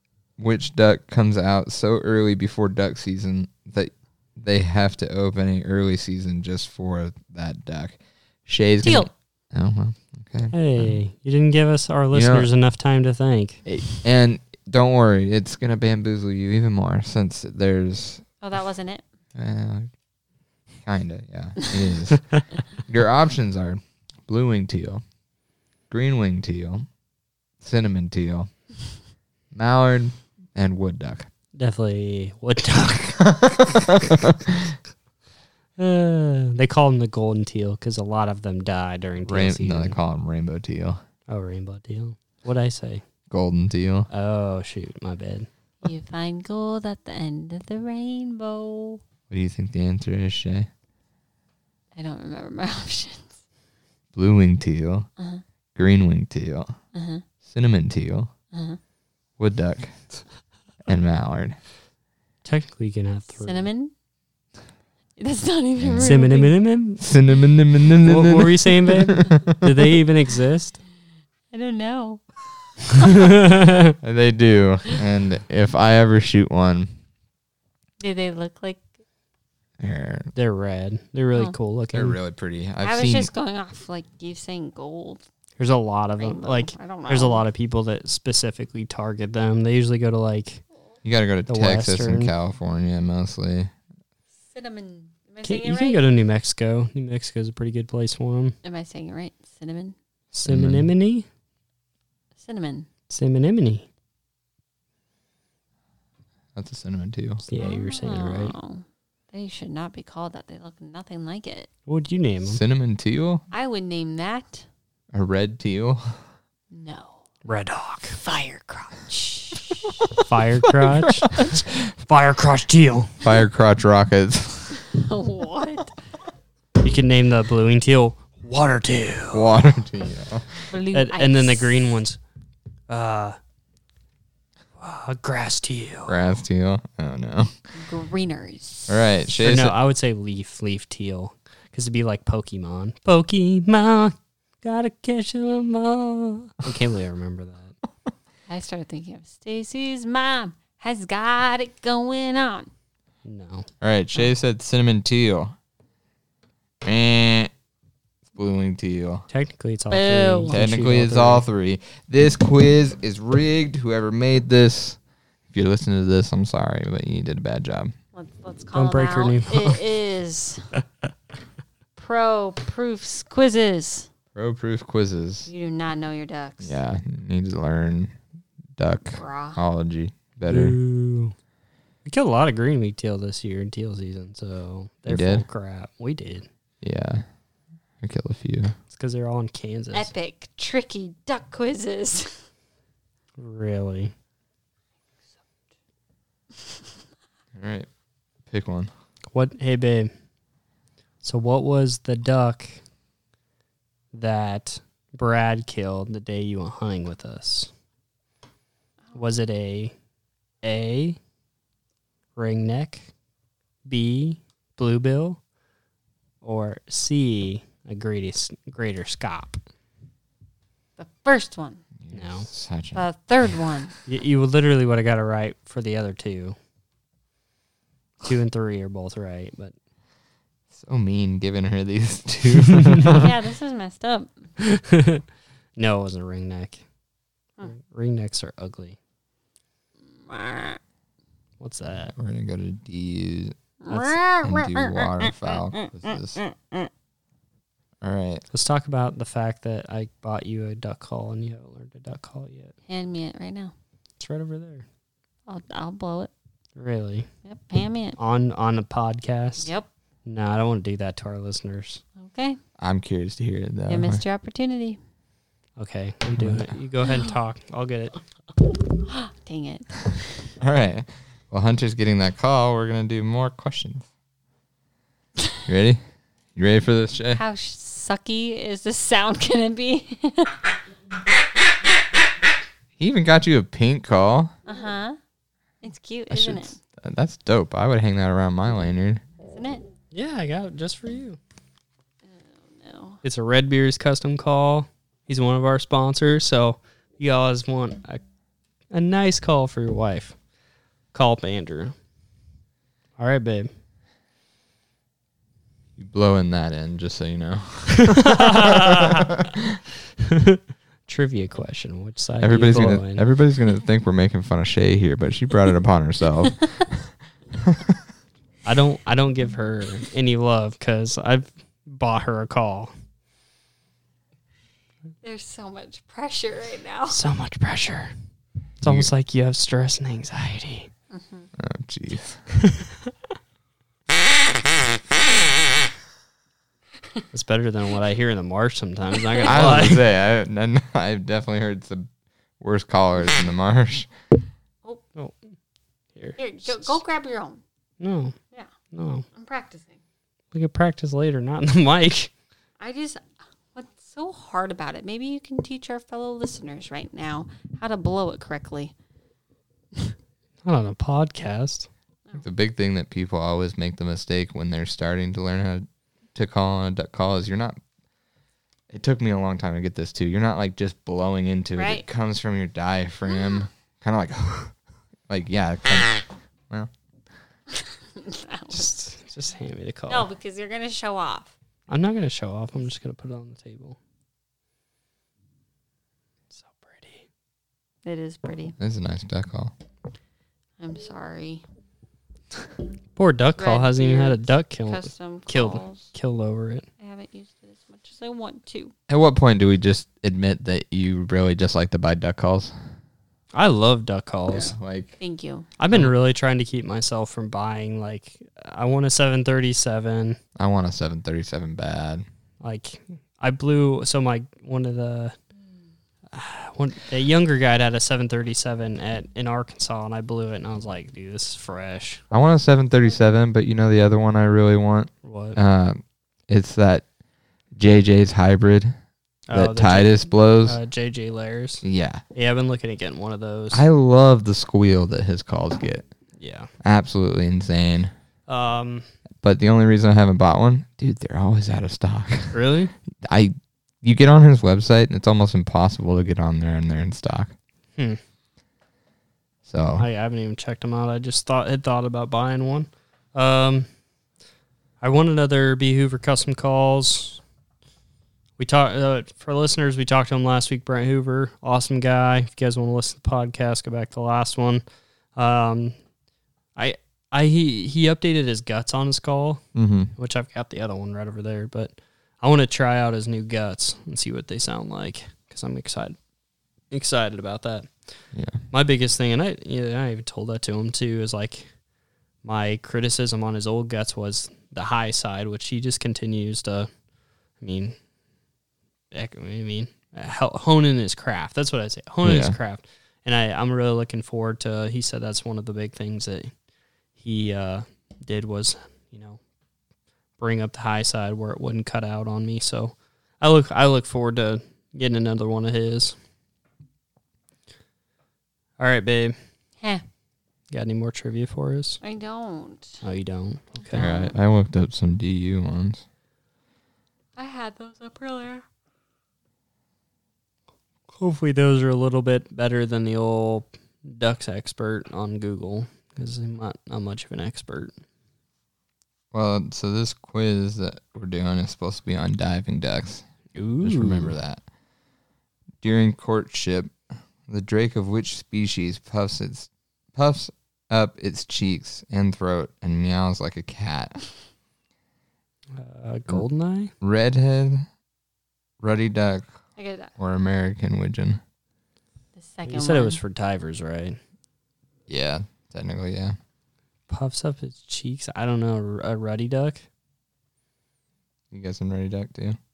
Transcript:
Which duck comes out so early before duck season that they have to open a early season just for that duck? Shay's gonna- Teal. Oh well, okay. Hey, you didn't give us our listeners enough time to think. Eh, And don't worry, it's gonna bamboozle you even more since there's Oh, that wasn't it. uh, kinda yeah it is. Your options are blue wing teal, green wing teal, cinnamon teal, mallard, and wood duck. Definitely wood duck. Uh, they call them the golden teal because a lot of them die during teal Rain- season. no, they call them rainbow teal, oh, rainbow teal. What'd I say? golden teal. Oh, shoot, my bad. You find gold at the end of the rainbow. What do you think the answer is, Shay? I don't remember my options. Blue wing teal, Uh-huh. green wing teal, Uh-huh. cinnamon teal, Uh-huh. wood duck, and mallard. Technically, you can have three. Cinnamon? That's not even real. Cinnamon. Cinnamon. What, what were you saying, babe? Do they even exist? I don't know. They do, and if I ever shoot one, Do they look like? they're, They're red. They're really Huh. cool looking. they're really pretty. i I've was seen. just going off like you saying gold. There's a lot of them. Rainbow. Like I don't know. there's a lot of people that specifically target them. They usually go to like you got to go to the Texas and western. California mostly. Cinnamon. Am I can- saying you it can right? go to New Mexico. New Mexico's a pretty good place for them. Am I saying it right? Cinnamon. Cinnamon. Cinnamon, Cinnamon. cinnamon. That's a cinnamon teal. Yeah, you were saying it right. Oh. They should not be called that. They look nothing like it. What'd you name them? Cinnamon teal, I would name that a red teal. no Red Hawk, firecrotch. Fire Crotch, Fire Crotch Teal. Fire crotch rockets. what? You can name the blue and teal Water Teal, Water teal. Blue and, and then the ice. green ones, uh, uh Grass Teal. Grass teal. Oh no. greeners. All right, Or Shay's no, I would say Leaf Leaf Teal because it'd be like Pokemon. Pokemon, gotta catch 'em all. I can't believe I remember that. I started thinking of Stacy's mom has got it going on. No. All right, Shay said cinnamon teal. Eh, it's blue wing teal. Technically, it's all Boo. three. You can Technically, shoot it's all three. This quiz is rigged. Whoever made this, if you're listening to this, I'm sorry, but you did a bad job. Let's let's call Don't break them her out. new It is pro proofs quizzes. Pro proof quizzes. You do not know your ducks. Yeah, need to learn Brah. duckology better. Boo. We killed a lot of green wheat teal this year in teal season, so they're You did? full crap. We did. Yeah, I killed a few. It's because they're all in Kansas. Epic, tricky duck quizzes. Really? All right, pick one. What? Hey, babe. So, what was the duck that Brad killed the day you went hunting with us? Was it a A ring neck, B bluebill, or C a greatest greater scop? The first one, You're No. Such a the third one. You, you literally would have got it right for the other two. Two and three are both right, but so mean giving her these two. yeah, this is messed up. no, it wasn't ring neck. Huh. Ring necks are ugly. What's that? We're gonna go to DU and do uh, waterfowl quizzes. All right. Let's talk about the fact that I bought you a duck call and you haven't learned a duck call yet. Hand me it right now. It's right over there. I'll, I'll blow it. Really? Yep, hand me it. On on the podcast? Yep. No, I don't want to do that to our listeners. Okay. I'm curious to hear it though. You missed your opportunity. Okay, I'm doing it. You go ahead and talk. I'll get it. Dang it. All right. Well, Hunter's getting that call. We're gonna do more questions. You ready? You ready for this, Jay? How sh- sucky is this sound going to be? He even got you a pink call. uh huh. It's cute, I isn't should, it? uh, that's dope. I would hang that around my lanyard. Isn't it? Yeah, I got it just for you. No. It's a Red Beers custom call. He's one of our sponsors, so you always want a, a nice call for your wife. Call up Andrew. All right, babe. You blowing that in, just so you know. Trivia question: Which side Everybody's do you gonna blow in? everybody's gonna think we're making fun of Shay here, but she brought it upon herself. I don't. I don't give her any love because I've bought her a call. There's so much pressure right now. So much pressure. It's almost like you have stress and anxiety. Oh, jeez. It's better than what I hear in the marsh sometimes. Not gonna I was lie. gonna say I, n- I've definitely heard some worse callers in the marsh. Here. Here, go, go grab your own. No. Yeah. No. I'm practicing. We could practice later, not in the mic. I just, what's so hard about it? Maybe you can teach our fellow listeners right now how to blow it correctly. Not on a podcast. The big thing that people always make the mistake when they're starting to learn how to call on a duck call is you're not. It took me a long time to get this too. You're not like just blowing into it. Right. It comes from your diaphragm, kind of like, like yeah. it comes- Just, just hand me the call. No, because you're going to show off. I'm not gonna show off. I'm just gonna put it on the table. So pretty. It is pretty. This is a nice duck call. I'm sorry. Poor duck call Red hasn't even had a beards, duck killed. Custom killed. calls. Killed over it. I haven't used it as much as I want to. At what point do we just admit that you really just like to buy duck calls? I love duck calls. Like Thank you. I've been really trying to keep myself from buying like I want a 737. I want a 737 bad. Like I blew so my one of the one a younger guy had a 737 at in Arkansas and I blew it and I was like, dude, this is fresh. I want a 737, but you know the other one I really want? What? Uh, it's that JJ's hybrid Oh, that the Titus blows. uh, JJ layers. yeah. Yeah, I've been looking at getting one of those. I love the squeal that his calls get. yeah. Absolutely insane. Um. But the only reason I haven't bought one, dude, they're always out of stock. Really? I you get on his website and it's almost impossible to get on there and they're in stock. Hmm. So I haven't even checked them out. I just thought had thought about buying one. Um, I want another B Hoover custom calls. We talked uh, for listeners. We talked to him last week. Brent Hoover, awesome guy. If you guys want to listen to the podcast, go back to the last one. Um, I I he he updated his guts on his call, mhm. which I've got the other one right over there. But I want to try out his new guts and see what they sound like because I'm excited excited about that yeah. my biggest thing, and I yeah, I even told that to him too, is like my criticism on his old guts was the high side, which he just continues to. I mean, ec- I mean, hel- hone in his craft. That's what I say, hone in his Yeah. craft. And I, I'm really looking forward to. He said that's one of the big things that he uh, did was, you know, bring up the high side where it wouldn't cut out on me. So I look, I look forward to getting another one of his. All right, babe. Heh, Got any more trivia for us? I don't. Oh, you don't. All Okay. right. I looked up some DU ones. I had those up earlier. Hopefully, those are a little bit better than the old ducks expert on Google because I'm not, not much of an expert. Well, so this quiz that we're doing is supposed to be on diving ducks. Ooh. Just remember that. During courtship, the drake of which species puffs its puffs up its cheeks and throat and meows like a cat. Uh, Goldeneye? Redhead, ruddy duck, I get that. or American widgeon. The second You said one. it was for divers, right? Yeah, technically, yeah. Puffs up its cheeks. I don't know. A ruddy duck? You guys in ruddy duck too? The